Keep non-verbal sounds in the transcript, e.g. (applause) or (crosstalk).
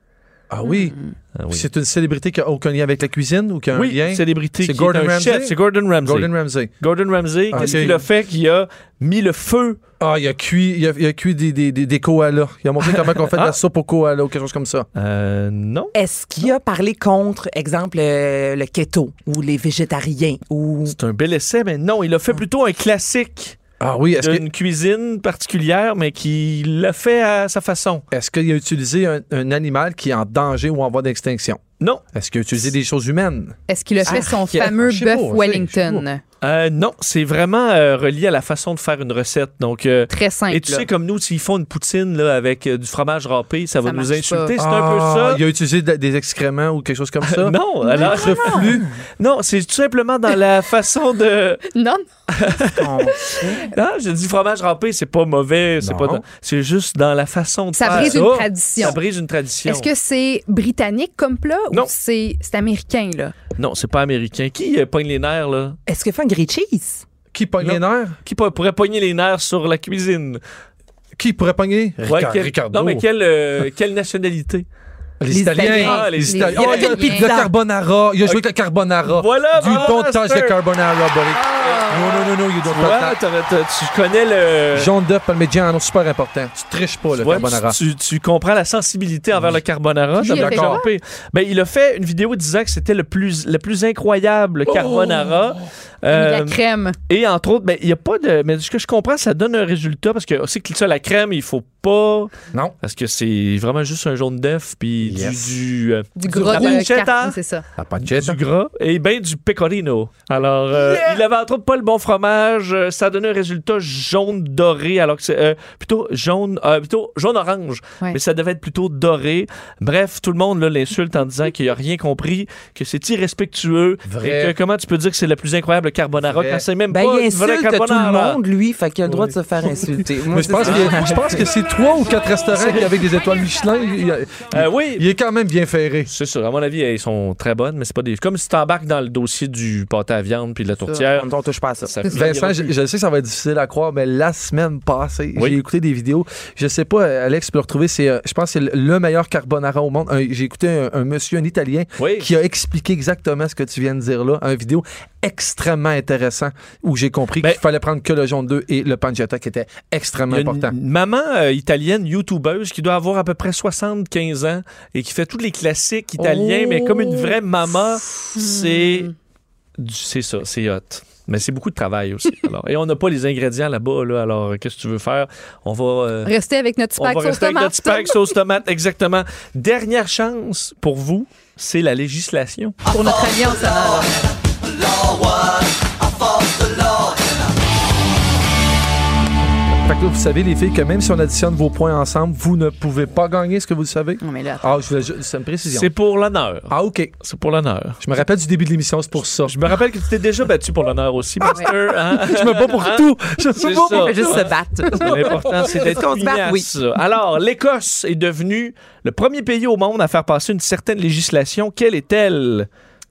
Ah oui. Puis C'est une célébrité qui n'a aucun lien avec la cuisine ou qui a un Oui, lien? une célébrité C'est qui Gordon est un Ramsay? chef. C'est Gordon Ramsay. Gordon Ah, Ramsay. Gordon Ramsay, qu'est-ce Ok. qu'il a fait qui a mis le feu? Ah, il a cuit, il a, il a cuit des, des, des, des koalas. Il (laughs) a montré comment on fait de la soupe aux koalas ou quelque chose comme ça. Euh, non. Est-ce qu'il a parlé contre, exemple, euh, le keto ou les végétariens ou... C'est un bel essai, mais non, il a fait plutôt un classique. Ah oui, Ah. est-ce D'une cuisine particulière, mais qui l'a fait à sa façon. Est-ce qu'il a utilisé un, un animal qui est en danger ou en voie d'extinction? Non. Est-ce qu'il a utilisé des choses humaines? Est-ce qu'il a fait Ah, son ok. fameux Je sais bœuf pas, je sais, Wellington? Euh, non, c'est vraiment euh, relié à la façon de faire une recette. Donc, euh, Très simple, Et tu là. sais, comme nous, s'ils font une poutine là, avec euh, du fromage râpé, ça va Ça nous marche insulter. pas. C'est un peu ça. Ah, Il a utilisé de- des excréments ou quelque chose comme (laughs) ça? Non, Des alors- reflux? Non, c'est tout simplement dans la façon de. (laughs) Non. non, je dis fromage râpé, c'est pas mauvais, c'est Non. pas. dans- C'est juste dans la façon de Ça faire brise ça. une tradition. Ça brise une tradition. Est-ce que c'est britannique comme plat Non. ou c'est c'est américain, là? Non, c'est pas américain. Qui euh, pogne les nerfs là Est-ce qu'il fait un grilled cheese? Qui pogne les nerfs Qui po- pourrait pogner les nerfs sur la cuisine Qui pourrait pogner? Ouais, Ricard- quel- Ricardo. Non, mais quelle, euh, quelle nationalité Les, Italiens. Ah, les Italiens. Oh, il a Italiens. le carbonara. Il a joué avec le carbonara. Voilà, You voilà, Ah. don't touch Master. the carbonara, buddy. Non, non, non, non, you don't Tu vois, touch that. t'aurais- t'as- tu connais le. Jaune d'œuf, parmigiano, super important. Tu triches pas, le Tu vois, carbonara. Tu, tu- tu comprends la sensibilité envers le carbonara. Lui, ça il a m'a fait frappé. Ben, il a fait une vidéo disant que c'était le plus, le plus incroyable Oh! carbonara. Euh, la crème. et entre autres, ben, il n'y a pas de. Mais ce que je comprends, ça donne un résultat parce que c'est que ça, la crème, il faut pas. Non. Parce que c'est vraiment juste un jaune d'œuf puis du- Yes. du. euh, Du gros du de cheddar. car- c'est ça. La pancetta. du gras et ben du pecorino. Alors, euh, il avait entre autres pas le bon fromage. euh, ça donnait un résultat jaune doré, alors que c'est euh, plutôt jaune, euh, plutôt jaune orange, Ouais. mais ça devait être plutôt doré. Bref, tout le monde là, l'insulte en disant qu'il a rien compris, que c'est irrespectueux Vrai. et que comment tu peux dire que c'est la plus incroyable carbonara Vrai. quand c'est même Ben, pas il une vraie insulte tout le carbonara. monde, lui, fait qu'il a le droit de se faire (laughs) insulter. Moi, Mais je c'est pense, ça. qu'il- je pense que c'est trois ou quatre restaurants qui avec des étoiles Michelin. Il, il- Euh, oui. il est quand même bien ferré. C'est sûr, à mon avis, elles sont très bonnes, mais c'est pas des. Comme si t'embarques dans le dossier du pâté à viande puis de la tourtière. En même temps, on touche pas à ça. ça finira Vincent, je, plus. je sais que ça va être difficile à croire, mais la semaine passée, Oui. j'ai écouté des vidéos. Je sais pas, euh, Alex, tu peux le retrouver. C'est, euh, je pense que c'est le- le meilleur carbonara au monde. Un- j'ai écouté un, un monsieur, un Italien, Oui. qui a expliqué exactement ce que tu viens de dire là. Un vidéo extrêmement intéressant où j'ai compris Ben- qu'il fallait prendre que le jaune 2 et le pancetta qui était extrêmement Il y a important. Une maman euh, italienne, youtubeuse, qui doit avoir à peu près 75 ans et qui fait tous les classiques italiens, Oh. Hmm. mais comme une vraie maman, c'est. du- C'est ça, c'est hot. Mais c'est beaucoup de travail (laughs) aussi. alors. Et on n'a pas les ingrédients là-bas, là, alors euh, qu'est-ce que tu veux faire? On va. euh, Restez avec notre on va spack sauce rester avec tomate. notre spag sauce tomate, exactement. Dernière chance pour vous, c'est la législation. Pour notre alliance, alors. Fait que là, vous savez, les filles, que même si on additionne vos points ensemble, vous ne pouvez pas gagner ce que vous le savez. Non, mais là, Ah, je voulais juste- c'est une précision. C'est pour l'honneur. Ah, OK. C'est pour l'honneur. Je me rappelle du début de l'émission, c'est pour ça. Je me rappelle que tu t'es déjà battu pour l'honneur aussi, Master. hein? Ah (laughs) Je me bats pour Hein? tout. Je C'est suis pas ça. pour (laughs) On fait juste se battre. L'important, c'est Est-ce qu'on d'être se bat? pugnace. Alors, l'Écosse est devenue le premier pays au monde à faire passer une certaine législation. Quelle est-elle?